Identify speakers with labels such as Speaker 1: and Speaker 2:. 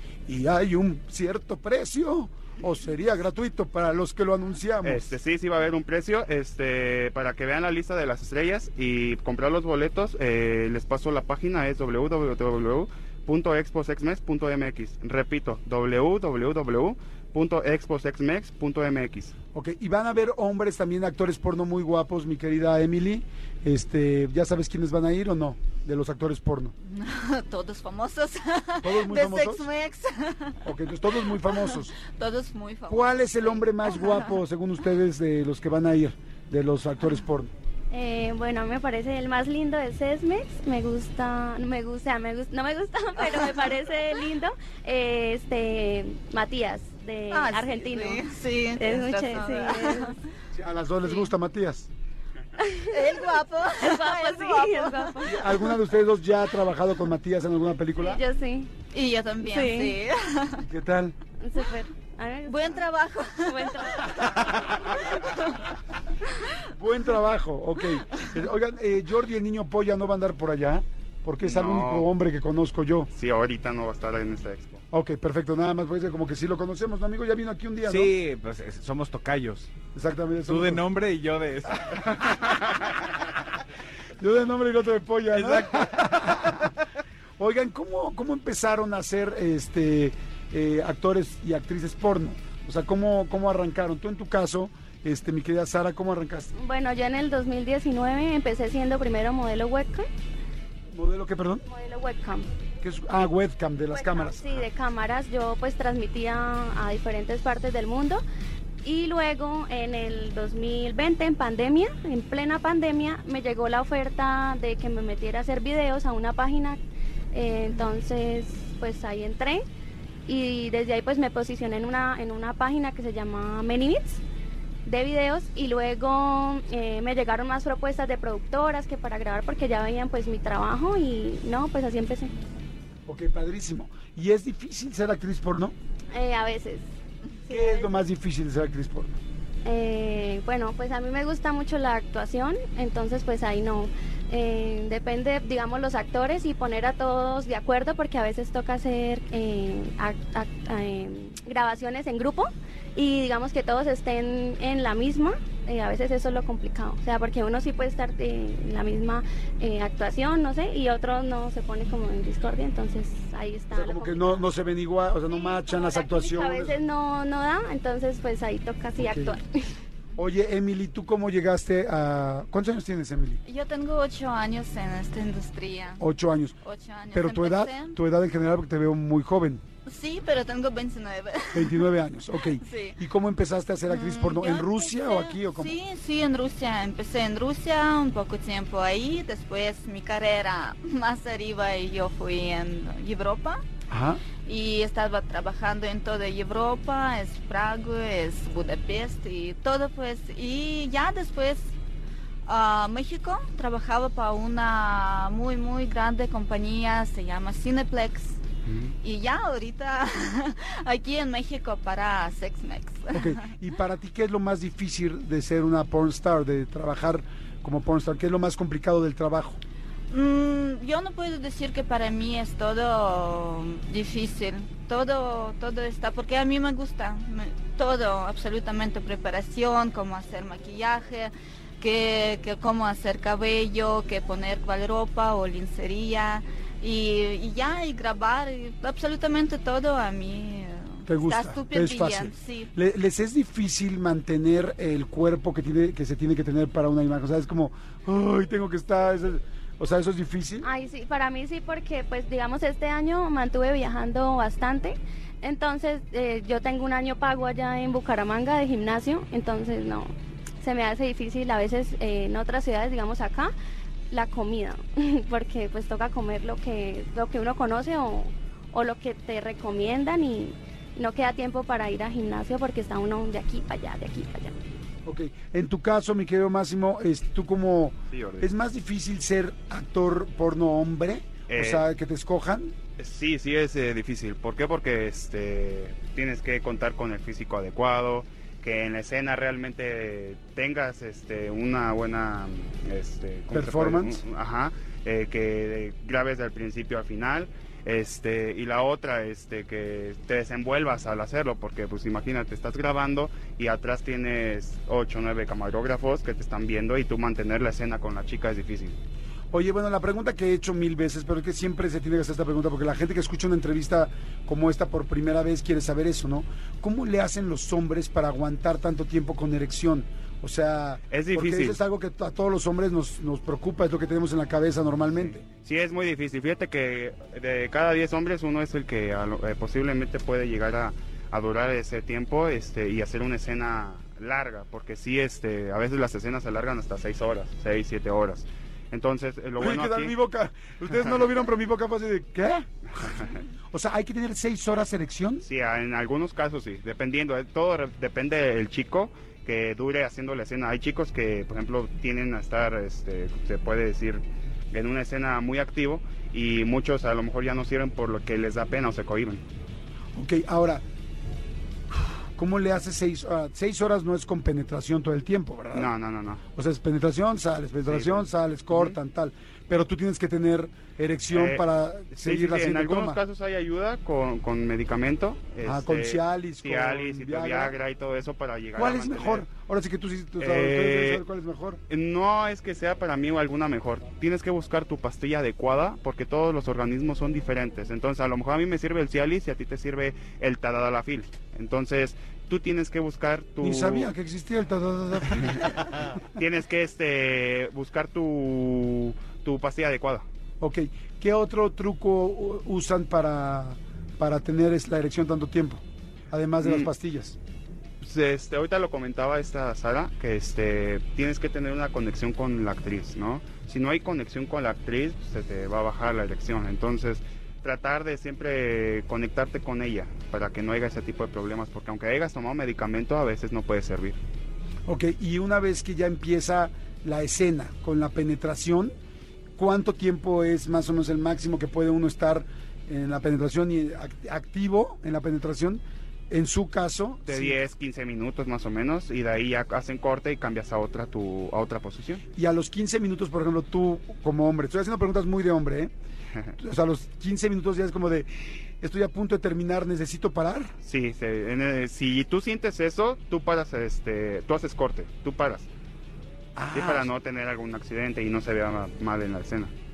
Speaker 1: Y hay un cierto precio. O sería gratuito para los que lo anunciamos.
Speaker 2: Este, sí, sí va a haber un precio. Este, para que vean la lista de las estrellas y comprar los boletos, eh, les paso la página, es www.exposexmex.mx. Repito, www.exposexmex.mx.
Speaker 1: Ok, y van a ver hombres también, actores porno muy guapos, mi querida Emily. Este, ¿ya sabes quiénes van a ir o no? De los actores porno.
Speaker 3: Todos famosos.
Speaker 1: Todos muy
Speaker 3: de
Speaker 1: famosos.
Speaker 3: Sexmex.
Speaker 1: Ok, entonces todos muy famosos.
Speaker 3: Todos muy famosos.
Speaker 1: ¿Cuál es el hombre más guapo, según ustedes, de los que van a ir? De los actores porno.
Speaker 4: Eh, bueno, a mí me parece el más lindo de Sesmex. Me gusta, no me gusta, me gus- no me gusta, pero me parece lindo. eh, este Matías de
Speaker 3: Ah, sí,
Speaker 4: Argentino.
Speaker 3: Sí, sí,
Speaker 4: Es
Speaker 3: tienes
Speaker 4: muy ché-
Speaker 3: razón,
Speaker 4: sí,
Speaker 3: ¿verdad?
Speaker 4: es-
Speaker 1: Sí, A las dos les gusta Matías.
Speaker 3: El guapo.
Speaker 4: es guapo,
Speaker 3: el
Speaker 4: sí,
Speaker 3: guapo.
Speaker 4: es guapo.
Speaker 1: ¿Alguna de ustedes dos ya ha trabajado con Matías en alguna película?
Speaker 4: Yo sí,
Speaker 3: Y yo también, sí.
Speaker 4: Sí.
Speaker 1: ¿Qué tal?
Speaker 4: súper. A mí me gusta.
Speaker 3: Buen trabajo.
Speaker 4: Buen trabajo.
Speaker 1: Buen trabajo, ok. Eh, Oigan, eh, Jordi, el niño polla, no va a andar por allá, porque es el
Speaker 2: No.
Speaker 1: único hombre que conozco yo.
Speaker 2: Sí, ahorita no va a estar en esta expo.
Speaker 1: Ok, perfecto, nada más, pues como que sí lo conocemos, ¿no, amigo? Ya vino aquí un día, ¿no?
Speaker 5: Sí, pues es- somos tocayos.
Speaker 1: Exactamente.
Speaker 5: Tú de nombre y yo de...
Speaker 1: Yo de nombre y el otro de polla, ¿no?
Speaker 5: Exacto.
Speaker 1: Oigan, ¿cómo, ¿cómo empezaron a ser este, eh, actores y actrices porno? O sea, ¿cómo, ¿cómo arrancaron? Tú en tu caso, este, mi querida Sara, ¿cómo arrancaste?
Speaker 4: Bueno, yo en el 2019 empecé siendo primero modelo webcam.
Speaker 1: ¿Modelo qué, perdón?
Speaker 4: Modelo webcam.
Speaker 1: ¿Qué es? Ah, webcam, de las
Speaker 4: Pues,
Speaker 1: cámaras. Ah,
Speaker 4: Sí, de cámaras. Yo pues transmitía a diferentes partes del mundo. Y luego en el 2020, en pandemia, en plena pandemia, me llegó la oferta de que me metiera a hacer videos a una página. Eh, entonces, pues ahí entré. Y desde ahí pues me posicioné en una, en una página que se llama Many Bits de videos y luego eh, me llegaron más propuestas de productoras que para grabar porque ya veían pues mi trabajo y no, pues así empecé.
Speaker 1: Ok, padrísimo. ¿Y es difícil ser actriz porno?
Speaker 4: Eh, a veces. Sí,
Speaker 1: ¿Qué
Speaker 4: a
Speaker 1: es lo
Speaker 4: veces.
Speaker 1: más difícil de ser actriz porno?
Speaker 4: Eh, bueno, pues a mí me gusta mucho la actuación, entonces pues ahí no. Eh, depende, digamos, los actores y poner a todos de acuerdo porque a veces toca hacer eh, ac- ac- eh, grabaciones en grupo y digamos que todos estén en la misma. eh, a veces eso es lo complicado, o sea, porque uno sí puede estar eh, en la misma eh, actuación, no sé, y otro no se pone como en discordia, entonces ahí
Speaker 1: O
Speaker 4: está.
Speaker 1: sea,
Speaker 4: lo
Speaker 1: como que
Speaker 4: complicado.
Speaker 1: no, no se ven igual, o sea, no
Speaker 4: Sí,
Speaker 1: machan
Speaker 4: como
Speaker 1: las
Speaker 4: la química
Speaker 1: actuaciones.
Speaker 4: A veces no, no da, entonces pues ahí toca así
Speaker 1: Ok.
Speaker 4: actuar.
Speaker 1: Oye, Emily, ¿tú cómo llegaste a...? ¿Cuántos años tienes, Emily?
Speaker 3: Yo tengo ocho años en esta industria.
Speaker 1: Ocho años.
Speaker 3: Ocho años.
Speaker 1: Pero tu edad,
Speaker 3: Empecé-
Speaker 1: tu edad en general, porque te veo muy joven,
Speaker 3: Sí, pero tengo 29.
Speaker 1: 29 años, ok.
Speaker 3: Sí.
Speaker 1: ¿Y cómo empezaste a ser actriz
Speaker 3: Mm,
Speaker 1: porno?
Speaker 3: yo
Speaker 1: ¿En Rusia o
Speaker 3: empecé-
Speaker 1: aquí o cómo?
Speaker 3: Sí, sí, en Rusia. Empecé en Rusia, un poco tiempo ahí. Después mi carrera más arriba y yo fui en Europa.
Speaker 1: Ajá.
Speaker 3: Y estaba trabajando en toda Europa, es Praga, es Budapest y todo pues. Y ya después a México trabajaba para una muy, muy grande compañía, se llama Cineplex. Y ya ahorita aquí en México para Sexmex.
Speaker 1: Ok. ¿Y para ti qué es lo más difícil de ser una pornstar, de trabajar como pornstar? ¿Qué es lo más complicado del trabajo?
Speaker 3: Mm, yo no puedo decir que para mí es todo difícil. Todo, todo está, porque a mí me gusta me- todo, absolutamente preparación, cómo hacer maquillaje, que, que cómo hacer cabello, que poner cuál ropa o lencería y, y ya, y grabar, y absolutamente todo a mí eh,
Speaker 1: Te gusta,
Speaker 3: está súper
Speaker 1: es
Speaker 3: bien,
Speaker 1: fácil.
Speaker 3: sí.
Speaker 1: Le- ¿Les es difícil mantener el cuerpo que, tiene, que se tiene que tener para una imagen? O sea, es como, ¡ay, tengo que estar! es- o O sea, eso es difícil.
Speaker 4: Ay, sí, para mí sí, porque pues digamos este año mantuve viajando bastante. Entonces eh, yo tengo un año pago allá en Bucaramanga de gimnasio, entonces no, se me hace difícil a veces eh, en otras ciudades, digamos acá, la comida, porque pues toca comer lo que, lo que uno conoce o, o lo que te recomiendan y no queda tiempo para ir al gimnasio porque está uno de aquí para allá, de aquí para allá.
Speaker 1: Ok, en tu caso, mi querido Máximo, es, tú como...
Speaker 2: Sí, Jordi.
Speaker 1: ¿Es más difícil ser actor porno hombre? o
Speaker 2: Eh,
Speaker 1: sea, que te escojan.
Speaker 2: Sí, sí es eh, difícil. ¿Por qué? Porque este, tienes que contar con el físico adecuado, que en la escena realmente tengas este, una buena este, ¿cómo se puede?
Speaker 1: Performance.
Speaker 2: Un- Ajá, eh, que grabes del principio al final. Este, y la otra, este, que te desenvuelvas al hacerlo, porque pues imagínate, estás grabando y atrás tienes 8 o 9 camarógrafos que te están viendo y tú mantener la escena con la chica es difícil.
Speaker 1: Oye, bueno, la pregunta que he hecho mil veces, pero es que siempre se tiene que hacer esta pregunta, porque la gente que escucha una entrevista como esta por primera vez quiere saber eso, ¿no? ¿Cómo le hacen los hombres para aguantar tanto tiempo con erección? O sea,
Speaker 2: Es
Speaker 1: Porque
Speaker 2: difícil.
Speaker 1: eso es algo que a todos los hombres nos, nos preocupa, es lo que tenemos en la cabeza normalmente.
Speaker 2: Sí, es muy difícil. Fíjate que de cada 10 hombres, uno es el que a lo- eh, posiblemente puede llegar a, a durar ese tiempo este, y hacer una escena larga, porque sí, este, a veces las escenas se alargan hasta 6 horas, 6, 7 horas. Entonces, eh, lo
Speaker 1: Oye,
Speaker 2: bueno
Speaker 1: ¿qué tal mi
Speaker 2: aquí...
Speaker 1: boca? Ustedes no lo vieron, pero mi boca fue así de, ¿qué? O sea, ¿hay que tener seis horas erección?
Speaker 2: Sí, a- en algunos casos sí, dependiendo, eh, todo re- depende del chico que dure haciendo la escena. Hay chicos que, por ejemplo, tienen a estar, este, se puede decir, en una escena muy activo y muchos a lo mejor ya no sirven por lo que les da pena o se cohiben.
Speaker 1: Ok, ahora, ¿cómo le haces seis horas? Seis horas no es con penetración todo el tiempo, ¿verdad?
Speaker 2: No, no, no, no.
Speaker 1: O sea, es penetración, sales, penetración,
Speaker 2: Sí, sí.
Speaker 1: sales, cortan, tal. Pero tú tienes que tener erección
Speaker 2: Eh,
Speaker 1: para
Speaker 2: Sí,
Speaker 1: seguir
Speaker 2: sí, sí, en
Speaker 1: haciendo
Speaker 2: algunos
Speaker 1: toma.
Speaker 2: casos hay ayuda con, con medicamento. este,
Speaker 1: Ah, con Cialis, con
Speaker 2: Cialis, y
Speaker 1: Viagra.
Speaker 2: Viagra. y todo eso para llegar
Speaker 1: ¿Cuál
Speaker 2: a
Speaker 1: es
Speaker 2: mantener.
Speaker 1: mejor? Ahora sí que tú sí, tú
Speaker 2: Eh,
Speaker 1: sabes, tú debes saber cuál es mejor.
Speaker 2: No es que sea para mí alguna mejor. Tienes que buscar tu pastilla adecuada porque todos los organismos son diferentes. Entonces, a lo mejor a mí me sirve el Cialis y a ti te sirve el Tadalafil. Entonces, tú tienes que buscar tu...
Speaker 1: Ni sabía que existía el tadadadafil.
Speaker 2: Tienes que este, buscar tu, tu pastilla adecuada.
Speaker 1: Ok, ¿qué otro truco u- usan para, para tener es- la erección tanto tiempo? Además de las
Speaker 2: Mm.
Speaker 1: pastillas.
Speaker 2: Pues, este, ahorita lo comentaba esta Sara, que este, tienes que tener una conexión con la actriz, ¿no? Si no hay conexión con la actriz, pues, se te va a bajar la erección. Entonces, tratar de siempre conectarte con ella para que no haya ese tipo de problemas, porque aunque hayas tomado medicamento, a veces no puede servir.
Speaker 1: Ok, y una vez que ya empieza la escena con la penetración, ¿cuánto tiempo es más o menos el máximo que puede uno estar en la penetración y act- activo en la penetración? En su caso,
Speaker 2: De
Speaker 1: sí.
Speaker 2: 10, 15 minutos más o menos, y de ahí ya hacen corte y cambias a otra, tu, a otra posición.
Speaker 1: y a los 15 minutos, por ejemplo, tú como hombre, estoy haciendo preguntas muy de hombre, ¿eh? O sea, a los 15 minutos ya es como de, estoy a punto de terminar, necesito parar.
Speaker 2: Sí, se- en el- si tú sientes eso, tú paras, este, tú haces corte, tú paras. Sí,
Speaker 1: Ah,
Speaker 2: para no tener algún accidente y no se vea ma- mal en la escena.